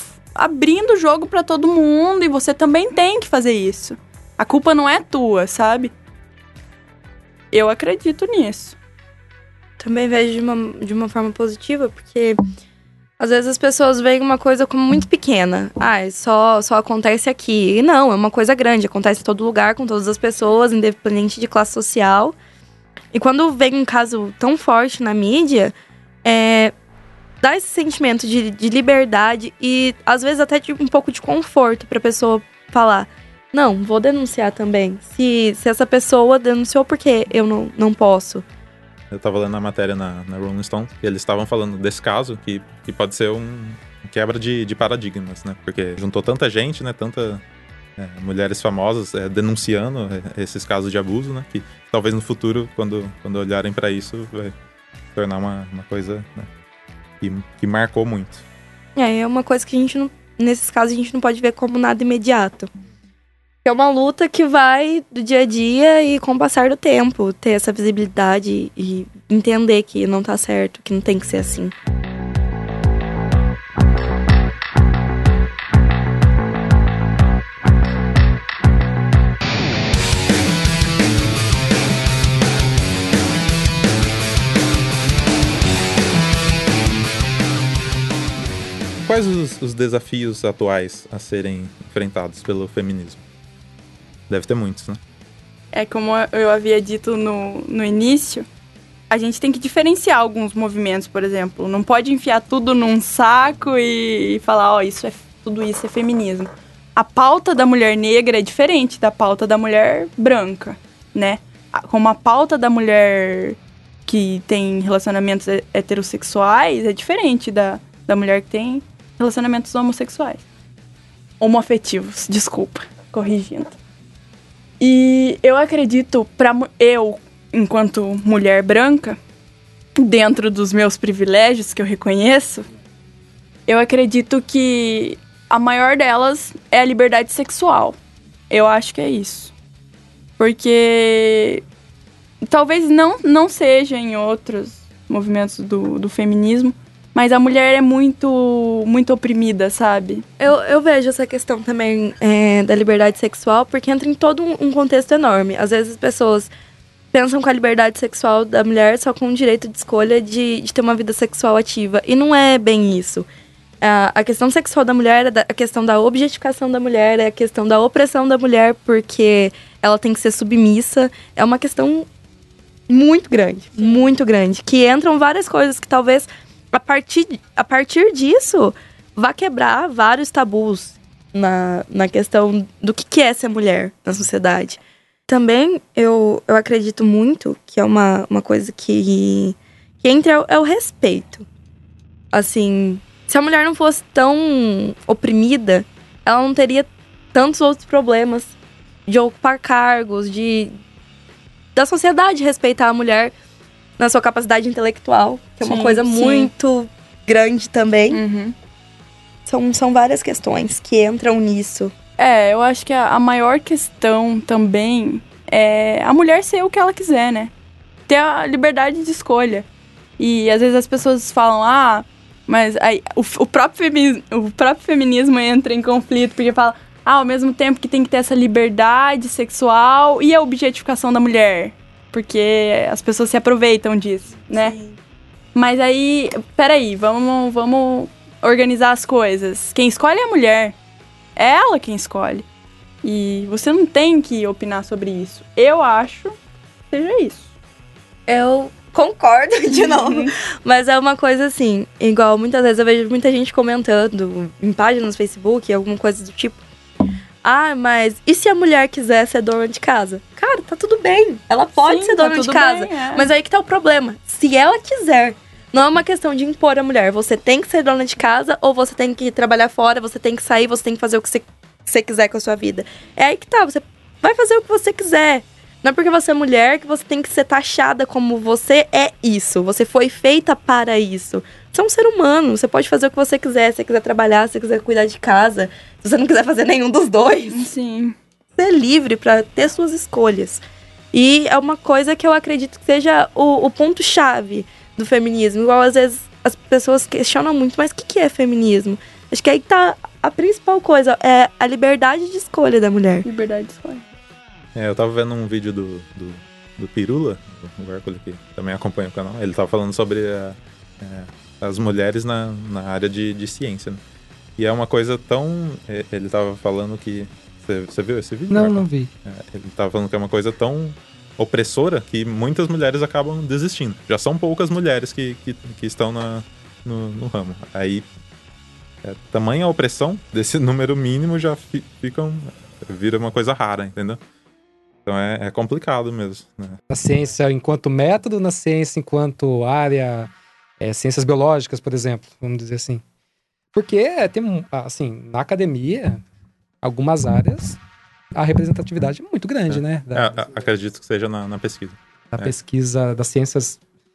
abrindo o jogo para todo mundo e você também tem que fazer isso. A culpa não é tua, sabe? Eu acredito nisso. Também vejo de uma, de uma forma positiva, porque às vezes as pessoas veem uma coisa como muito pequena. Ah, só, só acontece aqui. E não, é uma coisa grande, acontece em todo lugar, com todas as pessoas, independente de classe social. E quando vem um caso tão forte na mídia, é, dá esse sentimento de, de liberdade e às vezes até de um pouco de conforto para a pessoa falar: não, vou denunciar também. Se, se essa pessoa denunciou, por que eu não, não posso? Eu tava lendo a matéria na, na Rolling Stone e eles estavam falando desse caso que, que pode ser um quebra de, de paradigmas, né? Porque juntou tanta gente, né? Tanta é, mulheres famosas é, denunciando é, esses casos de abuso, né? Que talvez no futuro, quando, quando olharem para isso, vai tornar uma, uma coisa né? Que, que marcou muito. É, é uma coisa que a gente não. Nesses casos, a gente não pode ver como nada imediato. É uma luta que vai do dia a dia e com o passar do tempo ter essa visibilidade e entender que não tá certo, que não tem que ser assim. Os, os desafios atuais a serem enfrentados pelo feminismo? Deve ter muitos, né? É como eu havia dito no, no início, a gente tem que diferenciar alguns movimentos, por exemplo. Não pode enfiar tudo num saco e, e falar, ó, oh, isso é tudo isso é feminismo. A pauta da mulher negra é diferente da pauta da mulher branca, né? Como a pauta da mulher que tem relacionamentos heterossexuais é diferente da, da mulher que tem relacionamentos homossexuais. Homoafetivos, desculpa, corrigindo. E eu acredito, para eu, enquanto mulher branca, dentro dos meus privilégios que eu reconheço, eu acredito que a maior delas é a liberdade sexual. Eu acho que é isso. Porque talvez não, não seja em outros movimentos do, do feminismo, mas a mulher é muito, muito oprimida, sabe? Eu, eu vejo essa questão também é, da liberdade sexual, porque entra em todo um, um contexto enorme. Às vezes as pessoas pensam com a liberdade sexual da mulher só com o direito de escolha de, de ter uma vida sexual ativa. E não é bem isso. A, a questão sexual da mulher é a questão da objetificação da mulher, é a questão da opressão da mulher, porque ela tem que ser submissa. É uma questão muito grande, muito grande. Que entram várias coisas que talvez a partir, a partir disso, vai quebrar vários tabus na, na questão do que, que é ser mulher na sociedade. Também eu, eu acredito muito que é uma, uma coisa que, que entra é, é o respeito. Assim, se a mulher não fosse tão oprimida, ela não teria tantos outros problemas de ocupar cargos, de da sociedade respeitar a mulher na sua capacidade intelectual, que é uma sim, coisa sim. muito grande também. Uhum. São, são várias questões que entram nisso. É, eu acho que a, a, maior questão também é a mulher ser o que ela quiser, né? Ter a liberdade de escolha. E às vezes as pessoas falam, ah, mas aí o, o, próprio, feminismo, o próprio feminismo entra em conflito, porque fala, ah, ao mesmo tempo que tem que ter essa liberdade sexual e a objetificação da mulher porque as pessoas se aproveitam disso, né? Sim. Mas aí, peraí, vamos, vamos organizar as coisas. Quem escolhe é a mulher. É ela quem escolhe. E você não tem que opinar sobre isso. Eu acho que seja isso. Eu concordo de novo. Uhum. Mas é uma coisa assim, igual muitas vezes eu vejo muita gente comentando em páginas no Facebook, alguma coisa do tipo. Ah, mas e se a mulher quiser ser dona de casa? Cara, tá tudo bem. Ela pode Sim, ser tá dona de tudo casa. bem, é. Mas aí que tá o problema. Se ela quiser, não é uma questão de impor a mulher. Você tem que ser dona de casa ou você tem que trabalhar fora, você tem que sair, você tem que fazer o que você, você quiser com a sua vida. É aí que tá. Você vai fazer o que você quiser. Não é porque você é mulher que você tem que ser taxada como você é isso. Você foi feita para isso. Você é um ser humano. Você pode fazer o que você quiser. Se você quiser trabalhar, se você quiser cuidar de casa. Se você não quiser fazer nenhum dos dois Sim. ser livre para ter suas escolhas. E é uma coisa que eu acredito que seja o, o ponto-chave do feminismo. Igual às vezes as pessoas questionam muito, mas o que, que é feminismo? Acho que aí que tá a principal coisa, é a liberdade de escolha da mulher. Liberdade de escolha. É, eu tava vendo um vídeo do, do, do Pirula, o Hércules que também acompanha o canal. Ele tava falando sobre a- é, as mulheres na, na área de, de ciência. né? E é uma coisa tão. é, Ele tava falando que. Você, viu esse vídeo? Não, Hércules? não vi. É, ele tava falando que é uma coisa tão opressora que muitas mulheres acabam desistindo. Já são poucas mulheres que, que, que estão na, no, no ramo. Aí, é, tamanha opressão desse número mínimo já fi, ficam, vira uma coisa rara, entendeu? Então é, é complicado mesmo. Né? Na ciência enquanto método, na ciência enquanto área, é, ciências biológicas, por exemplo, vamos dizer assim. Porque é, tem, assim, na academia, algumas áreas, a representatividade é muito grande, É. né? É, Da, a- acredito que seja na, na pesquisa. da é. pesquisa das ciências.